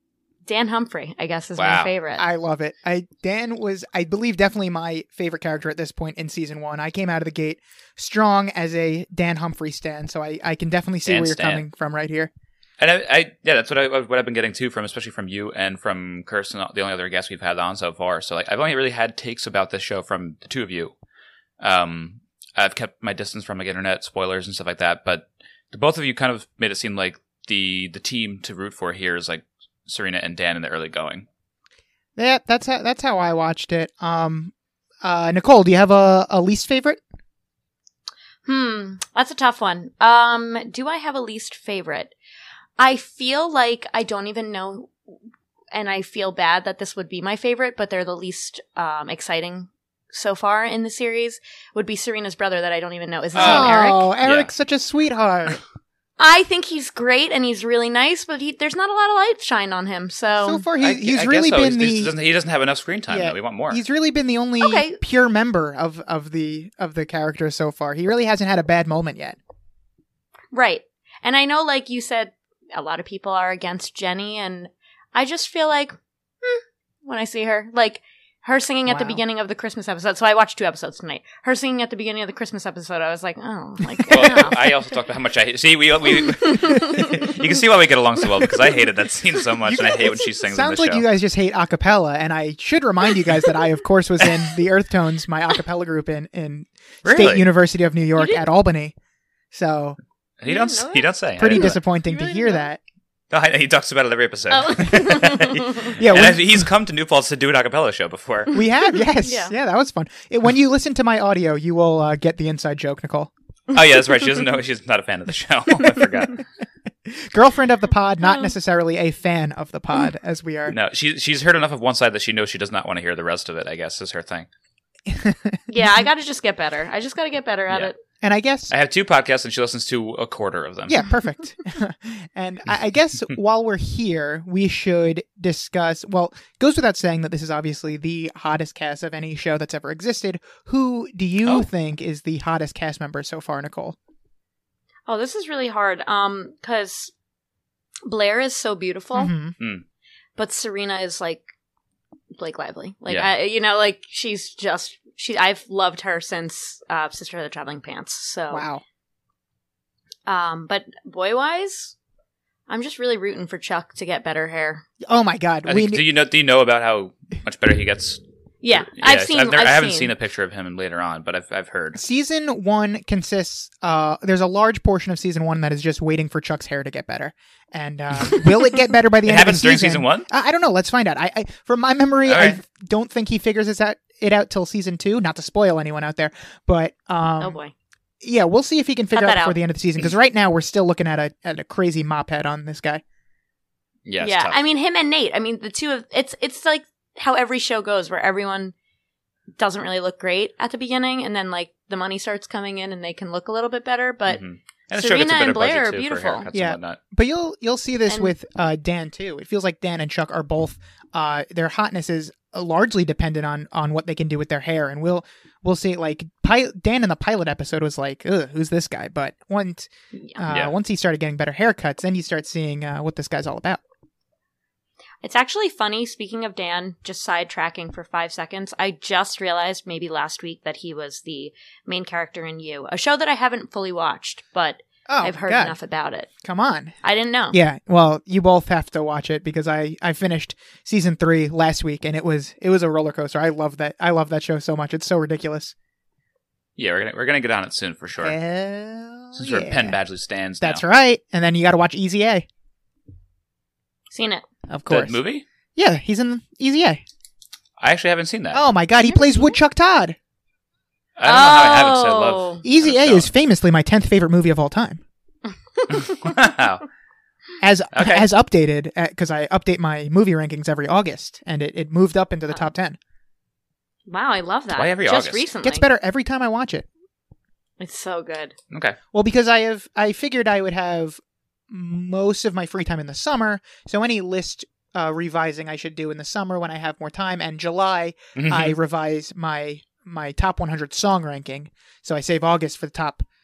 Dan Humphrey, I guess, is my favorite. I love it. I Dan was, I believe, definitely my favorite character at this point in season one. I came out of the gate strong as a Dan Humphrey stan, so I, I can definitely see Dan where you're stan. coming from right here. And I, I, yeah, that's what I what I've been getting too from, especially from you and from Kirsten, the only other guests we've had on so far. So like, I've only really had takes about this show from the two of you. Um, I've kept my distance from like internet spoilers and stuff like that, but the both of you kind of made it seem like the the team to root for here is like Serena and Dan in the early going. Yeah, that's how that's how I watched it. Um, uh, Nicole, do you have a, a least favorite? Hmm, that's a tough one. Um, do I have a least favorite? I feel like I don't even know, and I feel bad that this would be my favorite, but they're the least um, exciting so far in the series. Would be Serena's brother that I don't even know. Is his Oh. name Eric? Oh, Eric's such a sweetheart. I think he's great and he's really nice, but he, there's not a lot of light shine on him. So, so far, he, I- he's I really so. been He's- he the doesn't, he doesn't have enough screen time. Yeah, though. We want more. He's really been the only Okay. pure member of of the of the character so far. He really hasn't had a bad moment yet. right. And I know, like you said, a lot of people are against Jenny, and I just feel like hmm, when I see her, like her singing at the beginning of the Christmas episode. So I watched two episodes tonight. Her singing at the beginning of the Christmas episode, I was like, oh, like well. I also talked about how much I hate. See, we, we you can see why we get along so well because I hated that scene so much, and I hate when she sings in Sounds the like show. you guys just hate acapella, and I should remind you guys that I, of course, was in the Earth Tones, my acapella group in in State University of New York at Albany. So He You don't. didn't He don't say. Pretty disappointing You to hear didn't that. That. No, I- he talks about it every episode. Oh. Yeah, when- he's come to New Paltz to do an acapella show before. We have, yes, yeah, Yeah. that was fun. It- when you listen to my audio, you will uh, get the inside joke, Nicole. Oh yeah, that's right. She doesn't know. She's not a fan of the show. I forgot. Girlfriend of the pod, not Oh. necessarily a fan of the pod, as we are. No, she she's heard enough of one side that she knows she does not want to hear the rest of it. I guess is her thing. yeah, I got to just get better. I just got to get better at Yeah. it. And I guess I have two podcasts, and she listens to a quarter of them. Yeah, perfect. and I, I guess while we're here, we should discuss. Well, goes without saying that this is obviously the hottest cast of any show that's ever existed. Who do you Oh. think is the hottest cast member so far, Nicole? Oh, this is really hard. Um, because Blair is so beautiful, Mhm. but Serena is like Blake Lively. Like Yeah. I, you know, like she's just she. I've loved her since uh, Sister of the Traveling Pants. So Wow. Um, but boy wise, I'm just really rooting for Chuck to get better hair. Oh my God. I We think, do you know? Do you know about how much better he gets? Yeah, Yeah, I've seen. I've, never, I've I have not seen. seen a picture of him later on, but I've I've heard. season one consists. Uh, there's a large portion of season one that is just waiting for Chuck's hair to get better. And uh, will it get better by the It end of the happens during season? season one. I, I don't know. Let's find out. I, I from my memory, All I don't think he figures this out it out till season two. Not to spoil anyone out there, but um, oh boy. yeah, we'll see if he can figure Cut out that before the end of the season. Because right now we're still looking at a at a crazy mop head on this guy. Yeah, yeah, tough. I mean him and Nate. I mean the two of it's it's like how every show goes, where everyone doesn't really look great at the beginning, and then like the money starts coming in, and they can look a little bit better. But Mhm. and the show gets a Serena and Blair are beautiful. Yeah. But you'll you'll see this And- with uh, Dan too. It feels like Dan and Chuck are both uh, their hotness is largely dependent on on what they can do with their hair, and we'll we'll see. Like pi- Dan in the pilot episode was like, Ugh, "Who's this guy?" But once uh, Yeah. once he started getting better haircuts, then you start seeing uh, what this guy's all about. It's actually funny. Speaking of Dan, just sidetracking for five seconds, I just realized maybe last week that he was the main character in You, a show that I haven't fully watched, but Oh, I've heard God. enough about it. Come on. I didn't know. Yeah, well, you both have to watch it because I I finished season three last week and it was it was a roller coaster. I love that I love that show so much. It's so ridiculous. Yeah, we're gonna we're gonna get on it soon for sure. Hell Since where yeah. Penn Badgley stands. That's now. right. And then you got to watch Easy A, Seen it. of The course. movie? Yeah, he's in Easy A. I actually haven't seen that. Oh my god, he mm-hmm. plays Woodchuck Todd. I don't know how I haven't said love. Easy A is famously my tenth favorite movie of all time. wow. As Okay. as updated because I update my movie rankings every August, and it, it moved up into the Oh. top ten. Wow, I love that. Why every just August? recently. Gets better every time I watch it. It's so good. Okay. Well, because I have, I figured I would have most of my free time in the summer. So any list uh, revising I should do in the summer when I have more time. And July, I revise my my top 100 song ranking. So I save August for the top